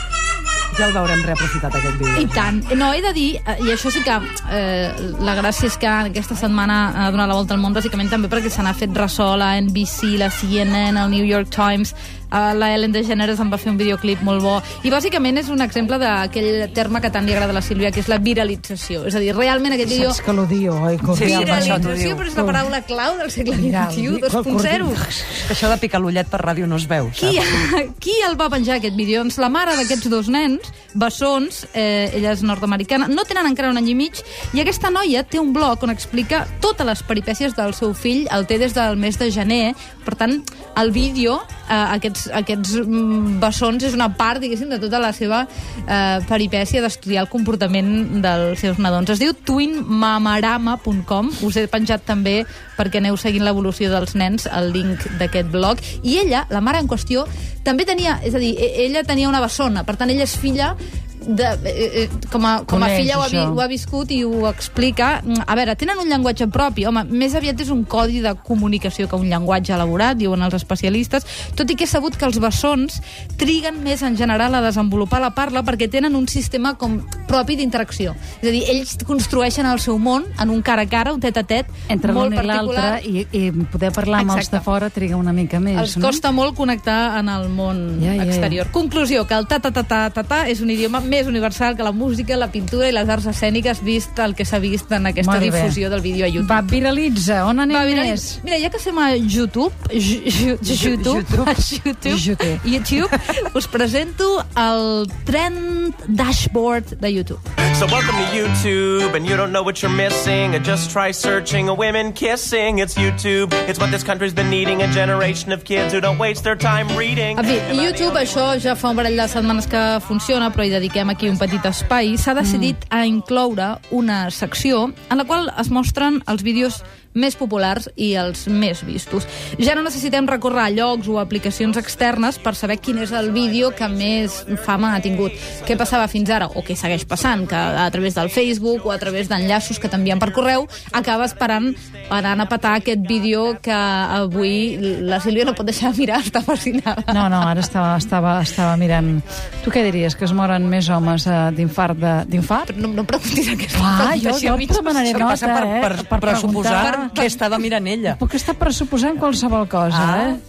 Ja el veurem reaprofitat, aquest vídeo. I tant. No, he de dir, eh, i això sí que eh, la gràcia és que aquesta setmana ha donat la volta al món, bàsicament també perquè se n'ha fet ressò la NBC, la CNN, el New York Times, la Ellen DeGeneres en va fer un videoclip molt bo, i bàsicament és un exemple d'aquell terme que tant li agrada a la Sílvia, que és la viralització. És a dir, realment aquest vídeo... Saps que l'odio, oi? Sí, Viralització, però és la paraula clau del segle. XXI, Cor- 2.0. Que això de picar l'ullet per ràdio no es veu, Qui, saps? qui el va penjar, aquest vídeo? Doncs la mare d'aquests dos nens, bessons, eh, ella és nord-americana, no tenen encara un any i mig, i aquesta noia té un blog on explica totes les peripècies del seu fill, el té des del mes de gener, per tant, el vídeo, eh, aquests, aquests mm, bessons, és una part, diguéssim, de tota la seva eh, peripècia d'estudiar el comportament dels seus nadons. Es diu twinmamarama.com, us he penjat també perquè aneu seguint l'evolució dels nens, el link d'aquest blog, i ella, la mare en qüestió, també tenia, és a dir, e- ella tenia una bessona, per tant, ella és filla de, eh, eh, com, a, com a Coneix, filla ho ha, vi, això. ho ha viscut i ho explica. A veure, tenen un llenguatge propi, home, més aviat és un codi de comunicació que un llenguatge elaborat, diuen els especialistes, tot i que he sabut que els bessons triguen més en general a desenvolupar la parla perquè tenen un sistema com propi d'interacció. És a dir, ells construeixen el seu món en un cara a cara, un tet-a-tet, Entre molt i particular. i, i poder parlar amb els de fora triga una mica més, Els no? costa molt connectar en el món Ja, ja, ja. exterior. Conclusió, que el ta-ta-ta-ta-ta és un idioma més universal que la música, la pintura i les arts escèniques, vist el que s'ha vist en aquesta Molt bé. difusió del vídeo a YouTube. Va, viralitza. On anem Va, mira, més? mira, ja que som a YouTube, ju- ju- YouTube, YouTube. a YouTube, YouTube. YouTube, us presento el Trend Dashboard de YouTube. So welcome to YouTube, and you don't know what you're missing. Just try searching a women kissing. It's YouTube. It's what this country's been needing. A generation of kids who don't waste their time reading. En fi, YouTube, això ja fa un parell de setmanes que funciona, però hi dediquem aquí un petit espai. S'ha decidit a incloure una secció en la qual es mostren els vídeos més populars i els més vistos. Ja no necessitem recórrer a llocs o aplicacions externes per saber quin és el vídeo que més fama ha tingut. Què passava fins ara, o què segueix passant, que a través del Facebook o a través d'enllaços que t'envien per correu, acaba esperant anant a petar aquest vídeo que avui la Sílvia no pot deixar de mirar, està fascinada. No, no, ara estava, estava, estava mirant... Tu què diries, que es moren més homes eh, d'infart de- d'infart? No, no em preguntis aquesta Clar, jo, jo mig. demanaré nota, per, eh? per, per pressuposar preguntar. què estava mirant ella. Puc estar pressuposant qualsevol cosa, Ah. eh?